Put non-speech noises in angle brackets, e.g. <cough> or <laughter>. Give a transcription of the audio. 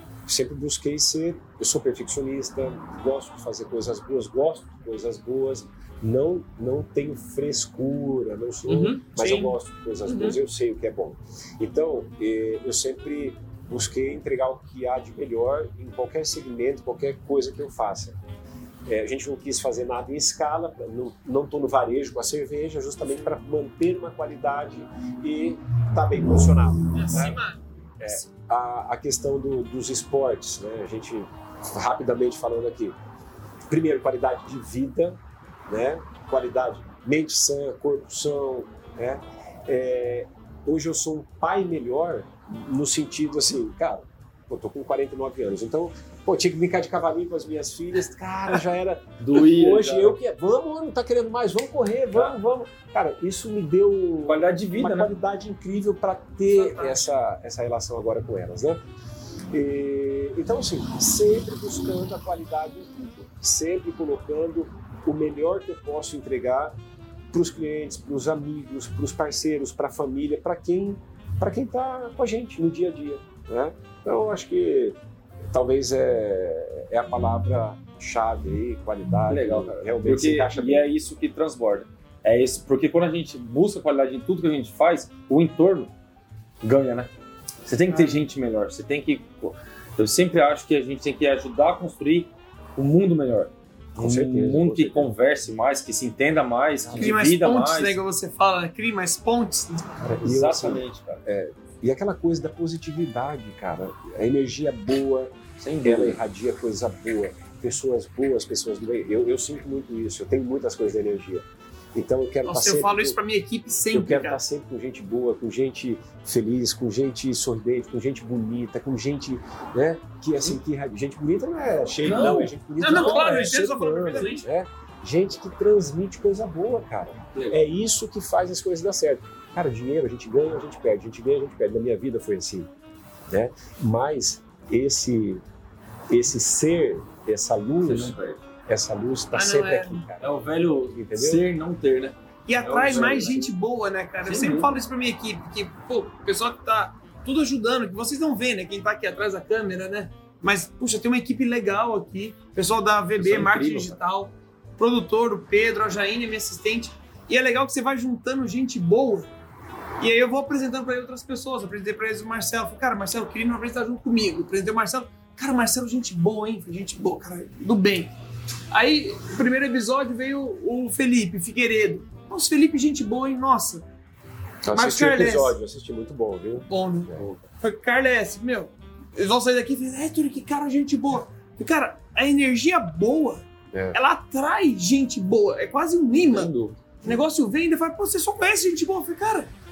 sempre busquei ser. Eu sou perfeccionista, gosto de fazer coisas boas, gosto de coisas boas, não, não tenho frescura, não sou. Uhum, mas sim. eu gosto de coisas Uhum. boas, eu sei o que é bom. Então, eh, eu sempre busquei entregar o que há de melhor em qualquer segmento, qualquer coisa que eu faça. Eh, a gente não quis fazer nada em escala, não estou no varejo com a cerveja, justamente para manter uma qualidade e estar tá bem posicionado. Acima. A, a questão do- dos esportes, né? a gente rapidamente falando aqui. Primeiro, qualidade de vida, né? qualidade mente sã, corpo são. Né? É, hoje eu sou um pai melhor no sentido assim, cara, eu tô com 49 anos, então, pô, tinha que brincar de cavalinho com as minhas filhas, cara, já era. <laughs> Doía, Hoje eu que vamos, não tá querendo mais, vamos correr, vamos, vamos. Cara, isso me deu Qualidade de uma vida, né? qualidade incrível para ter Fantástico. essa, essa relação agora com elas, né? E, então, assim, sempre buscando a qualidade em tudo, sempre colocando o melhor que eu posso entregar para os clientes, para os amigos, para os parceiros, para a família, para quem para quem está com a gente no dia a dia, né? Então, eu acho que talvez é, é a palavra chave aí, qualidade. Legal, cara. Realmente se Porque, encaixa e bem. é isso que transborda. É isso, porque quando a gente busca qualidade em tudo que a gente faz, o entorno ganha, né? Você tem que ter gente melhor, você tem que. Eu sempre acho que a gente tem que ajudar a construir um mundo melhor. Com um certeza, mundo com que certeza. converse mais, que se entenda mais, que mais divida pontes, mais. né? Que você fala, né? Cria mais pontes. Cara, e eu, assim, Exatamente, cara. E aquela coisa da positividade, cara. A energia boa, Sem ela irradia coisa boa. Pessoas boas, pessoas do bem. Eu, eu sinto muito isso. Eu tenho muitas coisas de energia. Então eu quero Nossa, estar eu sempre. falo com- isso pra minha equipe eu sempre, quero cara. estar sempre com gente boa, com gente feliz, com gente sorridente, com gente bonita, com gente, né, que assim, que irradia. gente bonita não é cheia, Não. não, é gente bonita. Não, não, claro, é eu entendo, ser só falando perfeitamente. né? gente que transmite coisa boa, cara. Legal. É isso que faz as coisas dar certo. Cara, dinheiro a gente ganha, a gente perde, a gente ganha, a gente perde. Na minha vida foi assim, né? Mas esse esse ser, essa luz, essa luz está Ah, sempre é. aqui, cara. É o velho Entendeu? ser não ter, né? E atrai É mais velho, gente boa, né, cara? Eu Sem sempre falo isso pra minha equipe, que, pô, o pessoal que tá tudo ajudando, que vocês não veem, né? Quem tá aqui atrás da câmera, né? Mas, puxa, tem uma equipe legal aqui. Pessoal da VB, Pessoal Marketing incrível, Digital, produtor, o Pedro, a Jaine, minha assistente. E é legal que você vai juntando gente boa. E aí eu vou apresentando pra outras pessoas. Eu apresentei pra eles o Marcelo. Falei, cara, Marcelo, queria me apresentar junto comigo. Eu apresentei o Marcelo. Cara, Marcelo, gente boa, hein? Falei, gente boa, cara, do bem. Aí, primeiro episódio veio o Felipe Figueiredo. Nossa, Felipe, gente boa, hein? Nossa, Eu assisti o episódio, assisti muito bom, viu? bom, né? É. Foi Carles, meu, eles vão sair daqui e falar, Héctor, que cara, gente boa. E, cara, a energia boa, É. ela atrai gente boa. É quase um imã. O negócio vem e ele fala, pô, você só conhece gente boa. Eu falei, cara,